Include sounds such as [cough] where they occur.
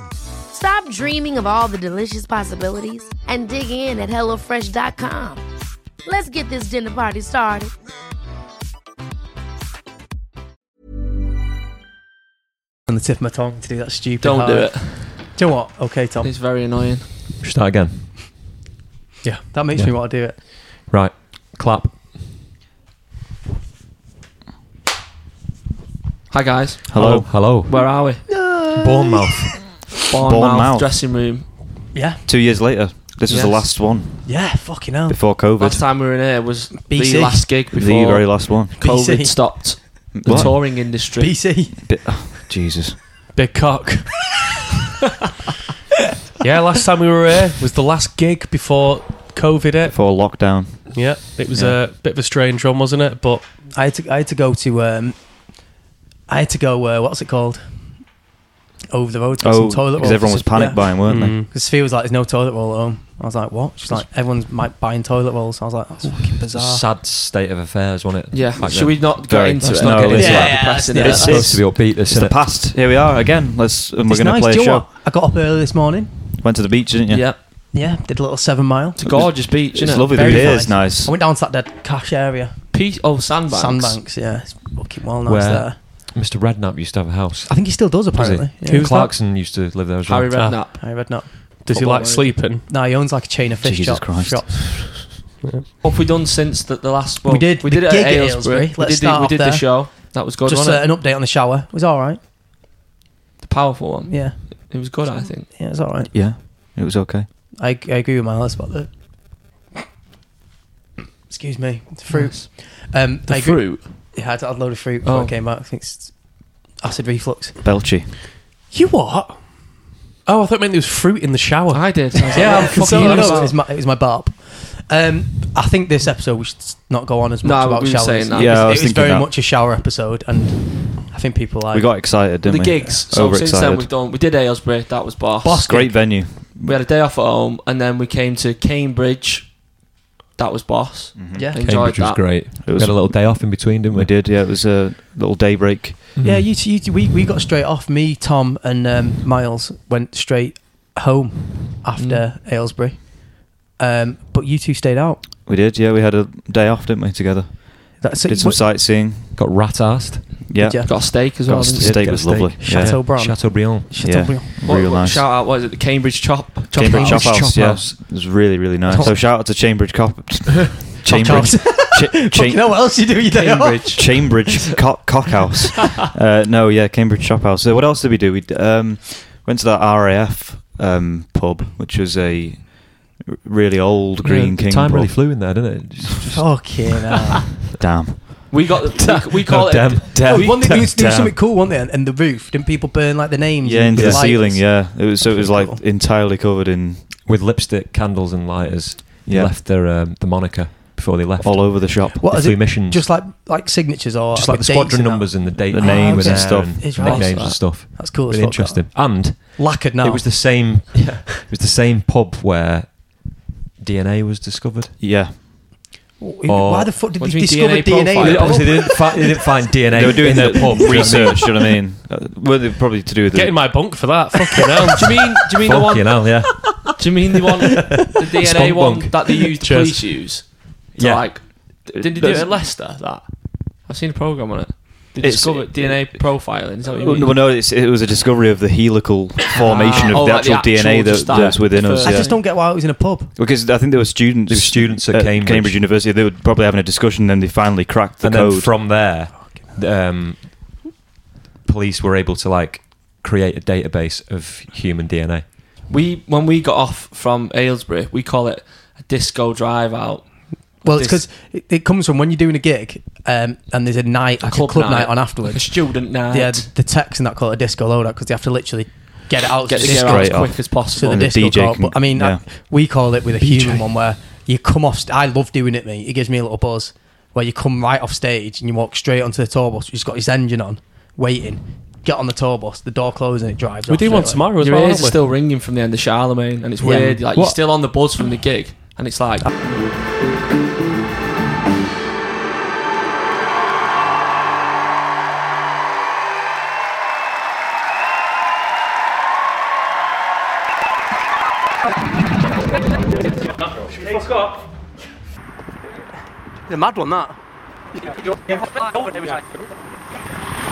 Stop dreaming of all the delicious possibilities and dig in at HelloFresh.com. Let's get this dinner party started. on the tip of my tongue to do that stupid. Don't do hard- it. Do you know what? Okay, Tom. It's very annoying. Start again. Yeah, that makes Yeah. me want to do it. Right. Clap. Hi guys. Hello. Hello. Where are we? Bournemouth. Bournemouth, Bournemouth. dressing room. Yeah, Two years later, this was the Yes. last one yeah, fucking hell. before Last COVID. time we were in here was BC. the last gig The before very last one. COVID BC. [laughs] stopped the What? touring industry. BC, Bi- oh, Jesus. [laughs] Big cock. yeah, last time we were here was the last gig before COVID hit. Before lockdown. Yeah, it was a bit of a strange one, wasn't it? But I had to, I had to go to, um, I had to go. Uh, what's it called? Over the road to get Oh, some toilet because rolls. everyone was panic buying, weren't Mm. Because Sophia was like, "There's no toilet roll at home." I was like, "What?" She's like, "Everyone's might buying toilet rolls." I was like, "That's fucking bizarre." sad state of affairs, wasn't it? Yeah. Back Should then. we not get Very- into let's it? not It's get into quite it. Yeah, depressing, yeah, isn't it's- it? Supposed to be upbeat, this, they? It's isn't the it? past. Here we are again. Let's. And we're It's going to nice, play a do you show. know what? I got up early this morning. Went to the beach, didn't you? yeah. Yeah, did a little seven mile. It's a gorgeous beach, It's isn't it? lovely. Very the beer's nice. Oh, nice. I went down to that dead cash area, Peace. Oh, sandbanks. Sandbanks. Yeah, it's fucking well nice Where? there. Mr. Redknapp used to have a house. I think he still does he? apparently. Yeah. Who's that? Clarkson used to live there as well. Harry Ah. Redknapp. I read not. does he Football like worries. sleeping? No, he owns like a chain of fish Jesus shop- Christ. shops. What have we done since the, the last one? We did We the did it gig at at Aylesbury. Aylesbury. We Let's did, the, start we off did the there. show. That was good, Just uh, wasn't an update on the shower. It was all right. it? The powerful one. Yeah, It was good, I think. yeah, it was all right. Yeah. It was okay. I, I agree with my last about the. Excuse me, the fruit. Um, The I agree- fruit. Yeah, I had a load of fruit before Oh. I came back. I think it's acid reflux. Belchy. You what? Oh, I thought it meant there was fruit in the shower. I did. I was like, Yeah, what I'm the fuck are concerned. you I on know, about? It was my, it was my barb. Um, I think this episode we should not go on as No, much we about were showers. saying that. It Yeah, was, I it was was thinking very that. much a shower episode, and I think people like We got excited, the didn't we? gigs. So since then Overexcited. we've done. We did Aylesbury. That was boss. Boss, great venue. We had a day off at home, and then we came to Cambridge. That was boss. yeah. Enjoyed Cambridge was that. great. It We was. had a little day off in between, didn't we? Mm-hmm. We did. Yeah, it was a little daybreak. Yeah, Mm. you, two, you two, we we got straight off. Me, Tom, and um, Miles went straight home after Mm. Aylesbury. Um, but you two stayed out. We did. Yeah, we had a day off, didn't we? Together. That's it. Did some What- sightseeing. Got rat assed. Yeah. ya? Got a steak as well. Got a didn't steak. you? was lovely. Yeah. Chateaubriand. Chateaubriand. Chateaubriand. What- Real what- nice. Shout out. What is it? The Cambridge Chop. Chop Cambridge House. Chop House. Chop yeah, House. it was really really nice. Chop- So shout out to Chambridge [laughs] Cop. Chambridge. Chop- Ch- [laughs] Fuck, you know Cham- what else you do? You day off? Cambridge. Chambridge Cock Cockhouse. [laughs] Uh, no, yeah, Cambridge Chop House. So what else did we do? We d- um, went to that RAF um, pub, which was a r- really old Green Yeah, King Time pub. really flew in there, didn't it? Just- just- Fucking hell. Damn. We got. We, we call No, it. damn. Oh, [laughs] Damn. one thing we used to do Damn. something cool, weren't they? And, and the roof. Didn't people burn like the names? Yeah, and into the lighters? ceiling. Yeah, it was. So it was like Cool. entirely covered in With lipstick, candles, and lighters. They Yeah. left their um, the moniker before they left. all over the shop. What the is three it? missions. Just like like signatures or Just like the dates and squadron that? numbers and the date, The who names were there and stuff. It's and right. nicknames and stuff. That's cool. as Really fuck, that. interesting. And Lacquered now. it was the same. It was the same pub where DNA was discovered. Yeah, Oh. Why the fuck did What they do you mean discover DNA? DNA in profile? They- the obviously, pub? they didn't, fi- they didn't find DNA. they were doing in their the pub research. you know what I mean? Uh, well, they probably to do with Get the in my bunk for [laughs] that. Fucking hell. Do you mean? Do you mean the one? Fucking hell, yeah. Do you mean the one, the [laughs] DNA Spunk one bunk. that they use, the Cheers. police use? To Yeah. Like, did they do it That's- at Leicester? That I've seen a program on it. They It's- discovered DNA profiling. Is that what you Well, mean? no, it's, it was a discovery of the helical formation Ah. of Oh, the like the actual DNA actual that, just that. that's within us. I I yeah. just don't get why it was in a pub. because I think there were students, There were students at Cambridge. University. They were probably having a discussion, and then they finally cracked the and code. then from there, um, police were able to like create a database of human DNA. we when we got off from Aylesbury, we call it a disco drive out. Well, it's This- because it, it comes from when you're doing a gig um, and there's a night, like a club night, on like a afterwards. student night. yeah, the, the techs and that call it a disco loadout because they have to literally get it out get to the the gear disco. out as Straight quick off. as So possible. the And the disco DJ call. can- But I mean, yeah. I- we call it with a human one where you come off. st- I love doing it, mate. It gives me a little buzz. where you come right off stage and you walk straight onto the tour bus, which has got his engine on, waiting. Get on the tour bus, the door closes and it drives. We off do one straight away. tomorrow as Your well. ears don't are we? still ringing from the end of Charlemagne, and it's Yeah. weird. Like you're What? still on the buzz from the gig, and it's like It's a mad one that.